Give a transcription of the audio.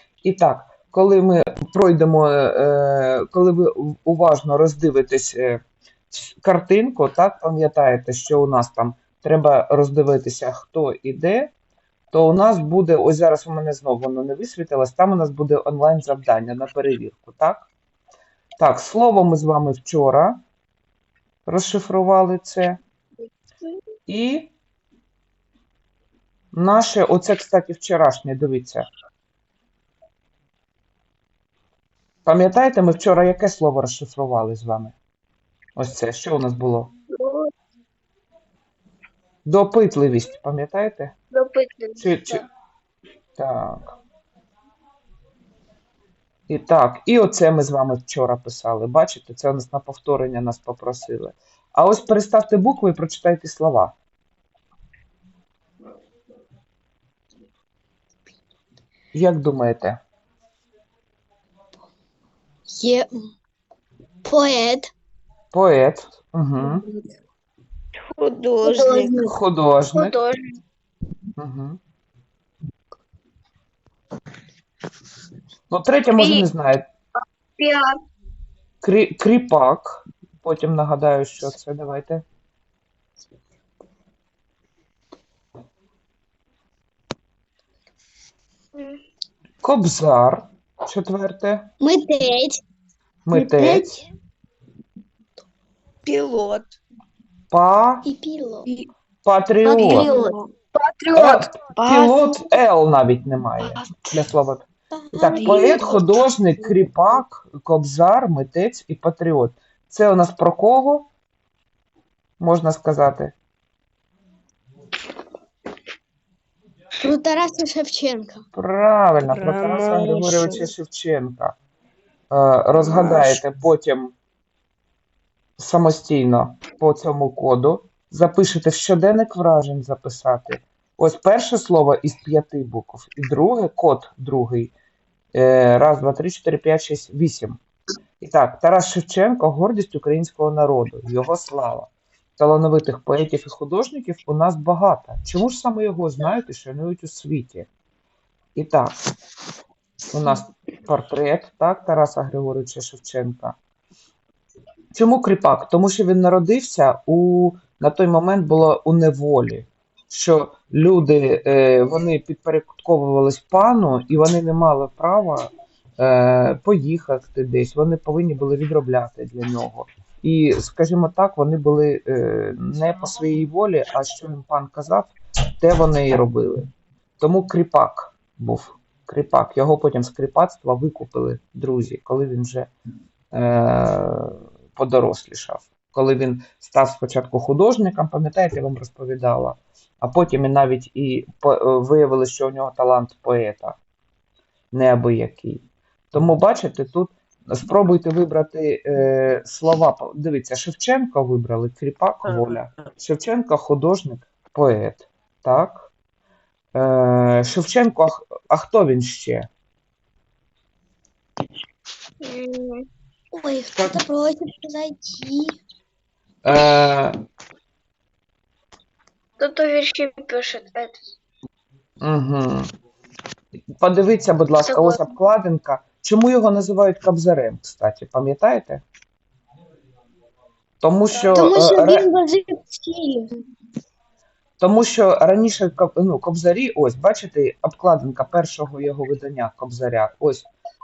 І так, коли ми пройдемо, е, коли ви уважно роздивитесь е, картинку, так, пам'ятаєте, що у нас там треба роздивитися, хто і де, то у нас буде, ось зараз у мене знову воно не висвітилось, там у нас буде онлайн завдання на перевірку, так? Так, слово ми з вами вчора розшифрували це. І наше, оце, кстати, вчорашнє, дивіться. Пам'ятаєте, ми вчора яке слово розшифрували з вами? Ось це, що у нас було? Допитливість, пам'ятаєте? Допитливість. Чи, чи... Так. І так, і оце ми з вами вчора писали. Бачите, це у нас на повторення нас попросили. А ось переставте букви і прочитайте слова. Як думаєте? Є поет, Поет, угу. Художник. художник. Художник. Угу. Ну, третє, може, не знаю. Піар. Крі... Кріпак. Потім нагадаю, що це. Давайте. Кобзар. Четверте. митець, Митець. Пилот. Па... і піло. Патріот. Патріот. Патріот. Пілот Л навіть немає для слова. І Так, поет, художник, кріпак, кобзар, митець і патріот. Це у нас про кого? Можна сказати. Про Тараса Шевченка. Правильно, про Тараса. Григоровича Шевченка. Е, Розгадаєте потім самостійно по цьому коду. запишете в щоденник вражень записати. Ось перше слово із п'яти букв, і друге код другий. Е, раз, два, три, чотири, п'ять, шість, вісім. І так, Тарас Шевченко гордість українського народу, його слава. Талановитих поетів і художників у нас багато. Чому ж саме його знають і шанують у світі? І так, у нас портрет так, Тараса Григоровича Шевченка. Чому кріпак? Тому що він народився у на той момент було у неволі, що люди е, вони підпорядковувались пану, і вони не мали права е, поїхати десь. Вони повинні були відробляти для нього. І, скажімо так, вони були е, не по своїй волі, а що їм пан казав, те вони і робили. Тому кріпак був. Кріпак. Його потім з кріпацтва викупили друзі, коли він вже е, подорослішав. Коли він став спочатку художником, пам'ятаєте, я вам розповідала, а потім і навіть і по- е, виявили, що у нього талант поета неабиякий. Тому, бачите, тут спробуйте вибрати е, слова. Дивіться, Шевченко вибрали, кріпак, воля. Шевченко художник, поет. Так? Е, Шевченко, а, а хто він ще? Ой, кто-то просит зайти. Е, Кто-то пишет. Это. Угу. Подивіться, будь ласка, ось обкладинка. Чому його називають Кобзарем, кстати, пам'ятаєте? Тому що, Тому е, що він возив тому що раніше Коб- ну, Кобзарі, ось, бачите, обкладинка першого його видання Кобзаря. Ось